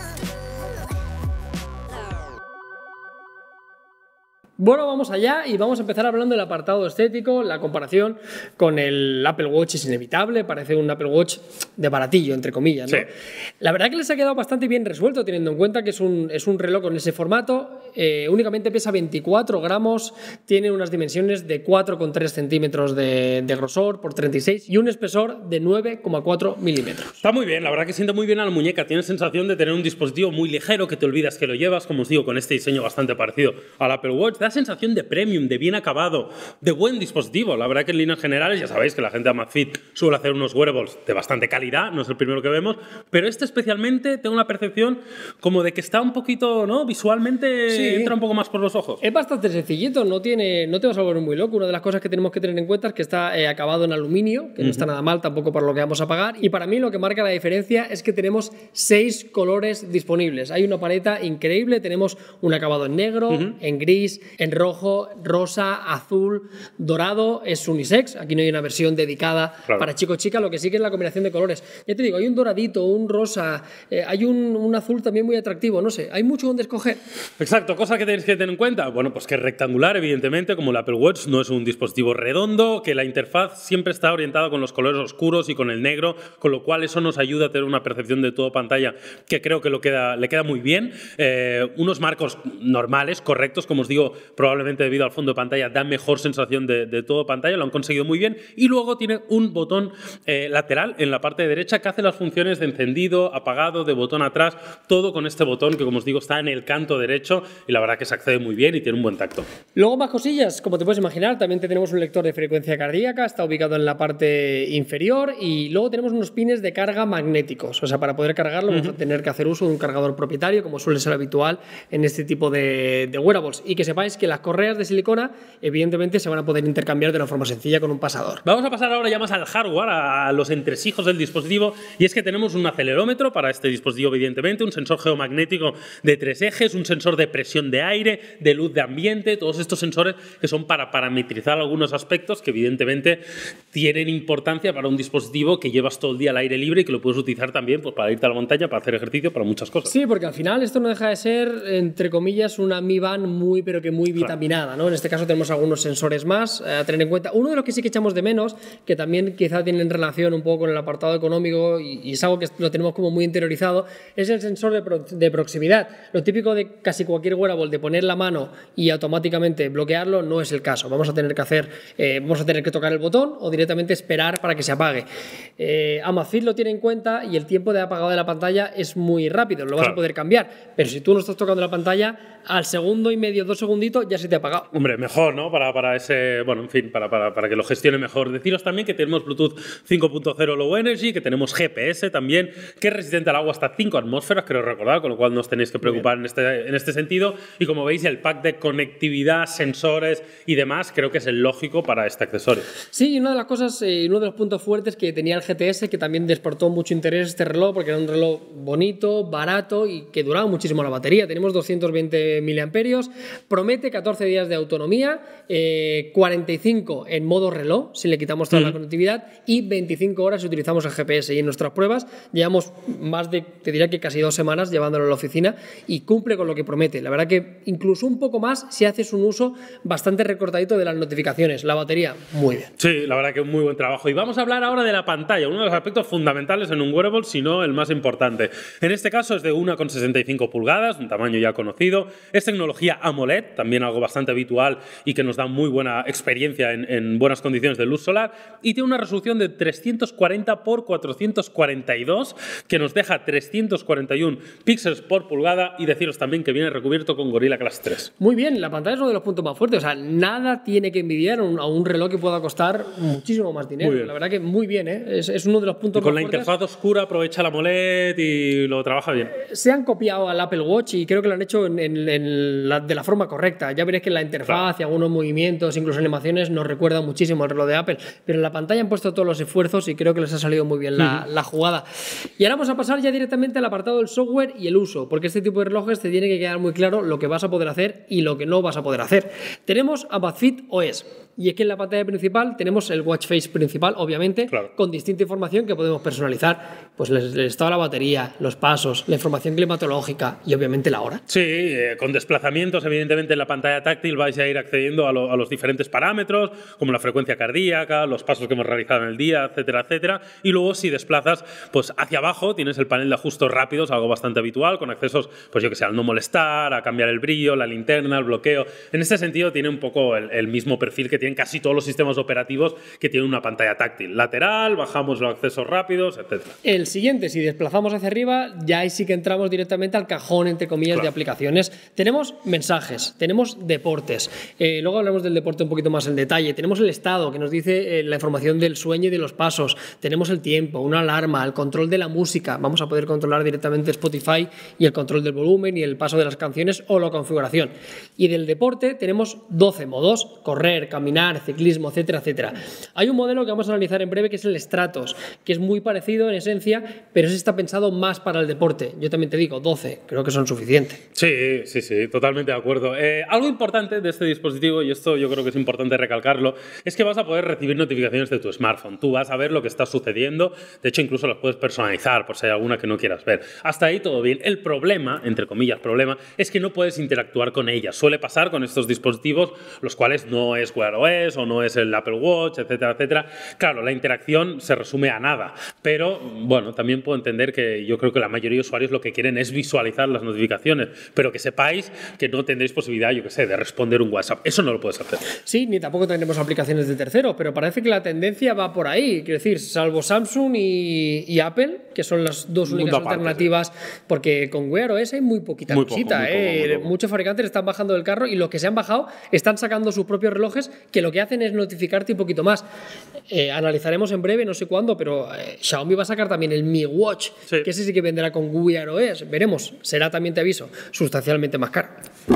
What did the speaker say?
Bueno, vamos allá y vamos a empezar hablando del apartado estético. La comparación con el Apple Watch es inevitable, parece un Apple Watch de baratillo, entre comillas. ¿no? La verdad que les ha quedado bastante bien resuelto, teniendo en cuenta que es un, es un reloj con ese formato. Eh, únicamente pesa 24 gramos, tiene unas dimensiones de 4,3 centímetros de, de, grosor por 36 y un espesor de 9,4 milímetros. Está muy bien, la verdad que siente muy bien a la muñeca. Tienes sensación de tener un dispositivo muy ligero que te olvidas que lo llevas, como os digo, con este diseño bastante parecido al Apple Watch da sensación de premium, de bien acabado, de buen dispositivo. La verdad que en líneas generales ya sabéis que la gente de Amazfit suele hacer unos wearables de bastante calidad, no es el primero que vemos, pero este especialmente tengo la percepción como de que está un poquito, ¿no? Visualmente sí. entra un poco más por los ojos. Es bastante sencillito, no, tiene, no te vas a volver muy loco. Una de las cosas que tenemos que tener en cuenta es que está eh, acabado en aluminio, que no está nada mal tampoco para lo que vamos a pagar. Y para mí lo que marca la diferencia es que tenemos seis colores disponibles. Hay una paleta increíble, tenemos un acabado en negro, en gris, en rojo, rosa, azul, dorado, es unisex. Aquí no hay una versión dedicada Claro. para chico o chica, lo que sí que es la combinación de colores. Ya te digo, hay un doradito, un rosa, eh, hay un, un azul también muy atractivo, no sé, hay mucho donde escoger. Exacto, cosa que tenéis que tener en cuenta, bueno, pues que es rectangular, evidentemente, como el Apple Watch no es un dispositivo redondo, que la interfaz siempre está orientada con los colores oscuros y con el negro, con lo cual eso nos ayuda a tener una percepción de todo pantalla que creo que lo queda, le queda muy bien. Eh, unos marcos normales, correctos, como os digo, probablemente debido al fondo de pantalla da mejor sensación de, de todo pantalla, lo han conseguido muy bien. Y luego tiene un botón eh, lateral en la parte derecha que hace las funciones de encendido, apagado, de botón atrás, todo con este botón que, como os digo, está en el canto derecho y la verdad que se accede muy bien y tiene un buen tacto. Luego más cosillas, como te puedes imaginar, también tenemos un lector de frecuencia cardíaca, está ubicado en la parte inferior y luego tenemos unos pines de carga magnéticos, o sea, para poder cargarlo vamos a tener que hacer uso de un cargador propietario, como suele ser habitual en este tipo de, de wearables. Y que sepáis que las correas de silicona, evidentemente, se van a poder intercambiar de una forma sencilla con un pasador. Vamos a pasar ahora ya más al hardware, a los entresijos del dispositivo, y es que tenemos un acelerómetro para este dispositivo, evidentemente, un sensor geomagnético de tres ejes, un sensor de presión de aire, de luz de ambiente, todos estos sensores que son para parametrizar algunos aspectos que, evidentemente, tienen importancia para un dispositivo que llevas todo el día al aire libre y que lo puedes utilizar también pues, para irte a la montaña, para hacer ejercicio, para muchas cosas. Sí, porque al final esto no deja de ser, entre comillas, una Mi Band muy, pero que muy vitaminada, ¿no? En este caso tenemos algunos sensores más eh, a tener en cuenta. Uno de los que sí que echamos de menos, que también quizá tienen relación un poco con el apartado económico y, y es algo que lo tenemos como muy interiorizado, es el sensor de, pro- de proximidad. Lo típico de casi cualquier wearable de poner la mano y automáticamente bloquearlo no es el caso. Vamos a tener que hacer, eh, vamos a tener que tocar el botón o directamente esperar para que se apague. Eh, Amazfit lo tiene en cuenta y el tiempo de apagado de la pantalla es muy rápido, lo vas a poder cambiar. Pero si tú no estás tocando la pantalla, al segundo y medio, dos segunditos, ya se te ha apagado. Hombre, mejor, ¿no? Para, para ese, bueno, en fin, para, para, para que lo gestione mejor. Deciros también que tenemos Bluetooth 5.0 Low Energy, que tenemos GPS también, que es resistente al agua hasta 5 atmósferas, creo recordar, con lo cual no os tenéis que preocupar en este, en este sentido. Y como veis, el pack de conectividad, sensores y demás, creo que es el lógico para este accesorio. Sí, y una de las cosas, eh, uno de los puntos fuertes que tenía el GTS, que también despertó mucho interés este reloj, porque era un reloj bonito, barato y que duraba muchísimo la batería. Tenemos 220 miliamperios, promete 14 días de autonomía, eh, 45 en modo reloj, si le quitamos toda la conectividad, y 25 horas si utilizamos el GPS. Y en nuestras pruebas llevamos más de, te diría que casi dos semanas llevándolo a la oficina y cumple con lo que promete. La verdad que incluso un poco más si haces un uso bastante recortadito de las notificaciones. La batería, muy bien. Sí, la verdad que un muy buen trabajo. Y vamos a hablar ahora de la pantalla, uno de los aspectos fundamentales en un wearable, si no el más importante. En este caso es de 1,65 pulgadas, un tamaño ya conocido. Es tecnología AMOLED, también también algo bastante habitual y que nos da muy buena experiencia en, en buenas condiciones de luz solar. Y tiene una resolución de 340 por 442 que nos deja 341 píxeles por pulgada y deciros también que viene recubierto con Gorilla Glass 3. Muy bien, la pantalla es uno de los puntos más fuertes. O sea, nada tiene que envidiar a un, reloj que pueda costar muchísimo más dinero. La verdad que muy bien, ¿eh? es, es uno de los puntos Y con más la fuertes. interfaz oscura aprovecha la AMOLED y lo trabaja bien. Se han copiado al Apple Watch y creo que lo han hecho en, en- en la- de la forma correcta. Ya veréis que la interfaz y algunos movimientos, incluso animaciones, nos recuerdan muchísimo al reloj de Apple. Pero en la pantalla han puesto todos los esfuerzos y creo que les ha salido muy bien la, la jugada. Y ahora vamos a pasar ya directamente al apartado del software y el uso, porque este tipo de relojes te tiene que quedar muy claro lo que vas a poder hacer y lo que no vas a poder hacer. Tenemos Amazfit OS. Y es que en la pantalla principal tenemos el watch face principal, obviamente, Claro. con distinta información que podemos personalizar. Pues el, estado de la batería, los pasos, la información climatológica y obviamente la hora. Sí, eh, con desplazamientos, evidentemente en la pantalla táctil vais a ir accediendo a, lo- a los diferentes parámetros, como la frecuencia cardíaca, los pasos que hemos realizado en el día, etcétera, etcétera. Y luego si desplazas pues hacia abajo tienes el panel de ajustes rápidos, algo bastante habitual, con accesos, pues yo que sé, al no molestar, a cambiar el brillo, la linterna, el bloqueo. En este sentido tiene un poco el, el mismo perfil que tienen casi todos los sistemas operativos que tienen una pantalla táctil. Lateral, bajamos los accesos rápidos, etcétera. El siguiente, si desplazamos hacia arriba, ya ahí sí que entramos directamente al cajón, entre comillas, de Claro. aplicaciones. Tenemos mensajes, tenemos deportes. Eh, luego hablamos del deporte un poquito más en detalle. Tenemos el estado, que nos dice eh, la información del sueño y de los pasos. Tenemos el tiempo, una alarma, el control de la música. Vamos a poder controlar directamente Spotify y el control del volumen y el paso de las canciones o la configuración. Y del deporte tenemos 12 modos, correr, caminar, ciclismo, etcétera, etcétera. Hay un modelo que vamos a analizar en breve que es el Stratos, que es muy parecido en esencia, pero ese está pensado más para el deporte. Yo también te digo, 12, creo que son suficientes. Sí, sí, sí, totalmente de acuerdo. Eh, algo importante de este dispositivo, y esto yo creo que es importante recalcarlo, es que vas a poder recibir notificaciones de tu smartphone. Tú vas a ver lo que está sucediendo, de hecho incluso las puedes personalizar por si hay alguna que no quieras ver. Hasta ahí todo bien. El problema, entre comillas, problema, es que no puedes interactuar con ellas. Suele pasar con estos dispositivos, los cuales no es Wear OS o no es el Apple Watch, etcétera, etcétera. Claro, la interacción se resume a nada, pero bueno, también puedo entender que yo creo que la mayoría de usuarios lo que quieren es visualizar las notificaciones, pero que sepáis que no tendréis posibilidad, yo que sé, de responder un WhatsApp. Eso no lo puedes hacer. Sí, ni tampoco tendremos aplicaciones de terceros, pero parece que la tendencia va por ahí. Quiero decir, salvo Samsung y Apple, que son las dos Mundo únicas aparte, alternativas, porque con Wear OS hay muy poquita Muy poco, cosita. poco, ¿eh? muy poco. Muchos fabricantes están bajando del carro y los que se han bajado están sacando sus propios relojes que lo que hacen es notificarte un poquito más. Eh, analizaremos en breve, no sé cuándo, pero eh, Xiaomi va a sacar también el Mi Watch, Sí. que ese sí que vendrá con Wear OS. Veremos, será también, te aviso, sustancialmente más caro.